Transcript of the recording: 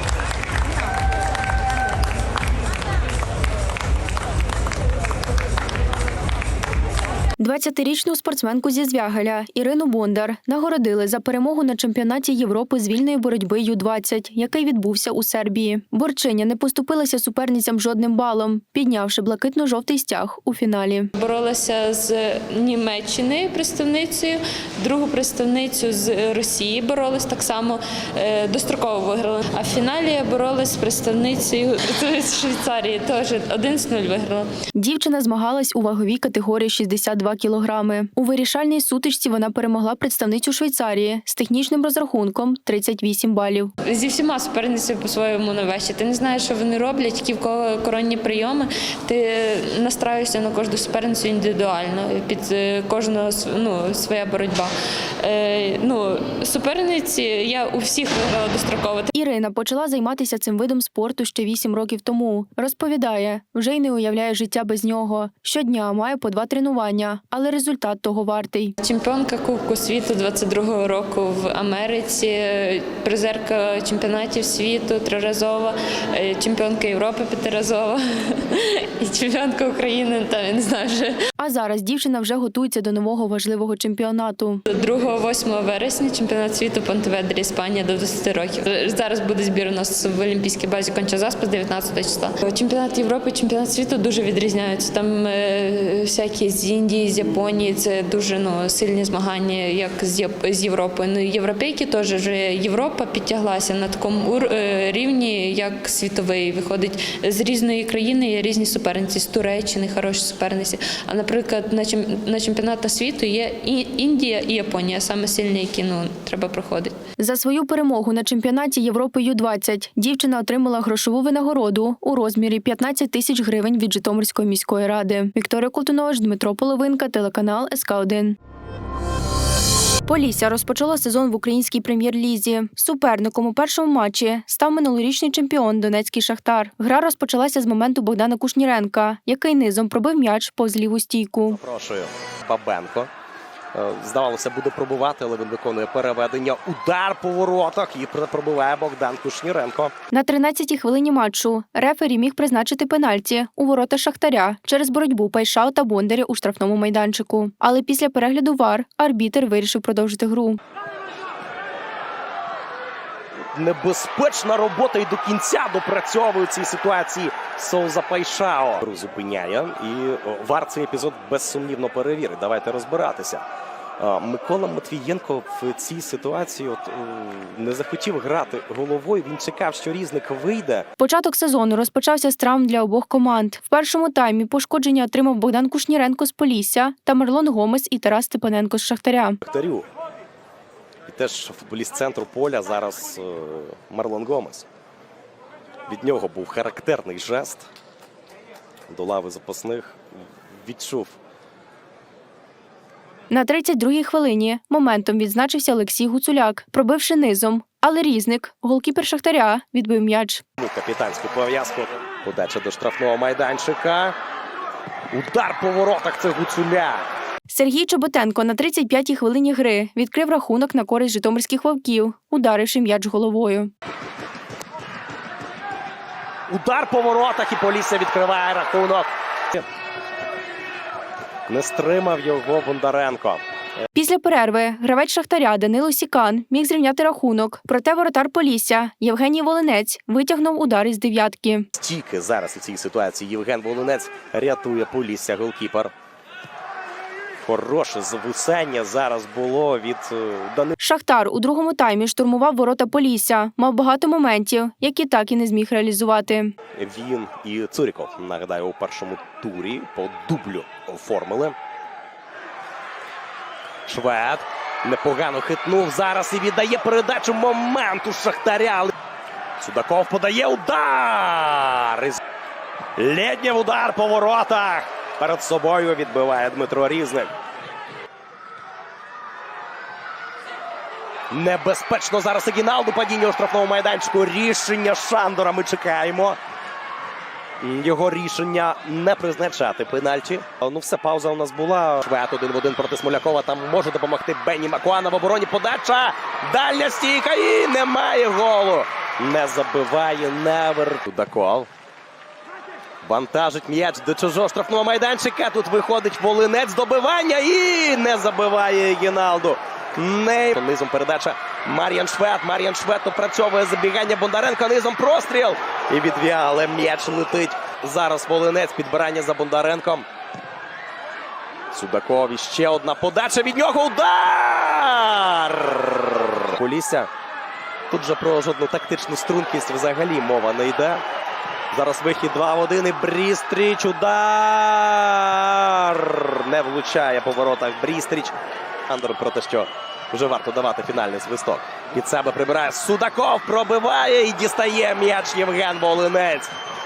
20-річну спортсменку зі Звягеля Ірину Бондар нагородили за перемогу на чемпіонаті Європи з вільної боротьби Ю-20, який відбувся у Сербії. Борчиня не поступилася суперницям жодним балом, піднявши блакитно-жовтий стяг у фіналі. Боролася з Німеччини представницею, другу представницю з Росії боролась так само е, достроково виграла. А в фіналі я боролась з представницею з Швейцарії, теж 11-0 виграла. Дівчина змагалась у ваговій категорії 62 кілограми. У вирішальній сутичці вона перемогла представницю Швейцарії з технічним розрахунком 38 балів. Зі всіма суперницями по-своєму новещі. Ти не знаєш, що вони роблять, які в кого коронні прийоми. Ти настраюєшся на кожну суперницю індивідуально. Під е, кожного ну, своя боротьба. Е, ну, суперниці я у всіх виграла достроково. Ірина почала займатися цим видом спорту ще 8 років тому. Розповідає, вже й не уявляє життя без нього. Щодня має по два тренування, але результат того вартий. Чемпіонка Кубку світу 22-го року в Америці, призерка чемпіонатів світу триразова, е, чемпіонка Європи п'ятиразова і чемпіонка України. Там я не знаю вже А зараз дівчина вже готується до нового важливого чемпіонату. 2-8 вересня чемпіонат світу Понтеведрі, Іспанія до 10 років. Зараз буде збір у нас в Олімпійській базі Конча Заспа з 19 числа. Чемпіонат Європи, чемпіонат світу дуже відрізняються. Там е, всякі з Індії, з Японії. Це дуже ну, сильні змагання, як з, Європою. Ну, європейки теж вже Європа підтяглася на такому е, рівні, як світовий. Виходить з різної країни є різні суперниці, з Туреччини хороші суперниці. А наприклад, на, чем, на чемпіонатах світу є Індія і Японія, саме сильні, які ну, треба проходити. За свою перемогу на чемпіонаті Європи Ю-20 дівчина отримала грошову винагороду у розмірі 15 тисяч гривень від Житомирської міської ради. Вікторія Колтунович, Дмитро Половинка, телеканал СК 1 Полісся розпочала сезон в українській прем'єр-лізі. Суперником у першому матчі став минулорічний чемпіон Донецький Шахтар. Гра розпочалася з моменту Богдана Кушніренка, який низом пробив м'яч повз ліву стійку. Запрошую Бабенко. Е, Здавалося, буде пробувати, але він виконує переведення. Удар по воротах і пробиває Богдан Кушніренко. На 13-й хвилині матчу рефері міг призначити пенальті у ворота Шахтаря через боротьбу Пайшау та Бондаря у штрафному майданчику. Але після перегляду ВАР арбітер вирішив продовжити гру. Небезпечна робота і до кінця допрацьовує цій ситуації Соуза Пайшао. Зупиняє і вар цей епізод безсумнівно перевірить. Давайте розбиратися. Микола Матвієнко в цій ситуації от, е, не захотів грати головою. Він чекав, що різник вийде. Початок сезону розпочався з травм для обох команд. В першому таймі пошкодження отримав Богдан Кушніренко з Полісся та Мерлон Гомес і Тарас Степаненко з Шахтаря. Шахтарю. І теж футболіст центру поля зараз е, Марлон Гомес. Від нього був характерний жест. До лави запасних відчув. На 32-й хвилині моментом відзначився Олексій Гуцуляк, пробивши низом. Але різник, голкіпер Шахтаря, відбив м'яч. Ну, капітанську пов'язку. Подача до штрафного майданчика. Удар по воротах це Гуцуляк. Сергій Чоботенко на 35-й хвилині гри відкрив рахунок на користь житомирських вовків, ударивши м'яч головою. Удар по воротах і Полісся відкриває рахунок. Не стримав його Бондаренко. Після перерви гравець Шахтаря Данило Сікан міг зрівняти рахунок. Проте воротар Полісся Євгеній Волинець витягнув удар із дев'ятки. Стільки зараз у цій ситуації Євген Волинець рятує Полісся голкіпер. Хороше зависання зараз було від е, Данила. Шахтар у другому таймі штурмував ворота Полісся, мав багато моментів, які так і не зміг реалізувати. Він і Цуріков, нагадаю, у першому турі по дублю оформили. Швед непогано хитнув зараз і віддає передачу моменту Шахтаря. Судаков подає удар. Лєднєв удар по воротах. Перед собою відбиває Дмитро Різник. Небезпечно зараз Агіналду падіння у штрафному майданчику. Рішення Шандора ми чекаємо. Його рішення не призначати пенальті. Ну, все, пауза у нас була. Швед один в один проти Смолякова. Там може допомогти Бенні Макуана в обороні. Подача. Дальня стійка і немає голу. Не забиває Невер. Судаков. Вантажить м'яч до чужого штрафного майданчика. Тут виходить волинець добивання і не забиває Гіналду. Не низом передача Мар'ян Швед. Мар'ян Швед опрацьовує забігання Бондаренка. Низом простріл. І але м'яч летить. Зараз волинець підбирання за Бондаренком. Судаков і ще одна подача від нього. Удар! Полісся. Тут же про жодну тактичну стрункість взагалі мова не йде. Зараз вихід 2 в 1 і Брістріч. Удар! Не влучає по воротах Брістріч. Андер про те, що вже варто давати фінальний свисток. Під себе прибирає Судаков, пробиває і дістає м'яч Євген Волинець.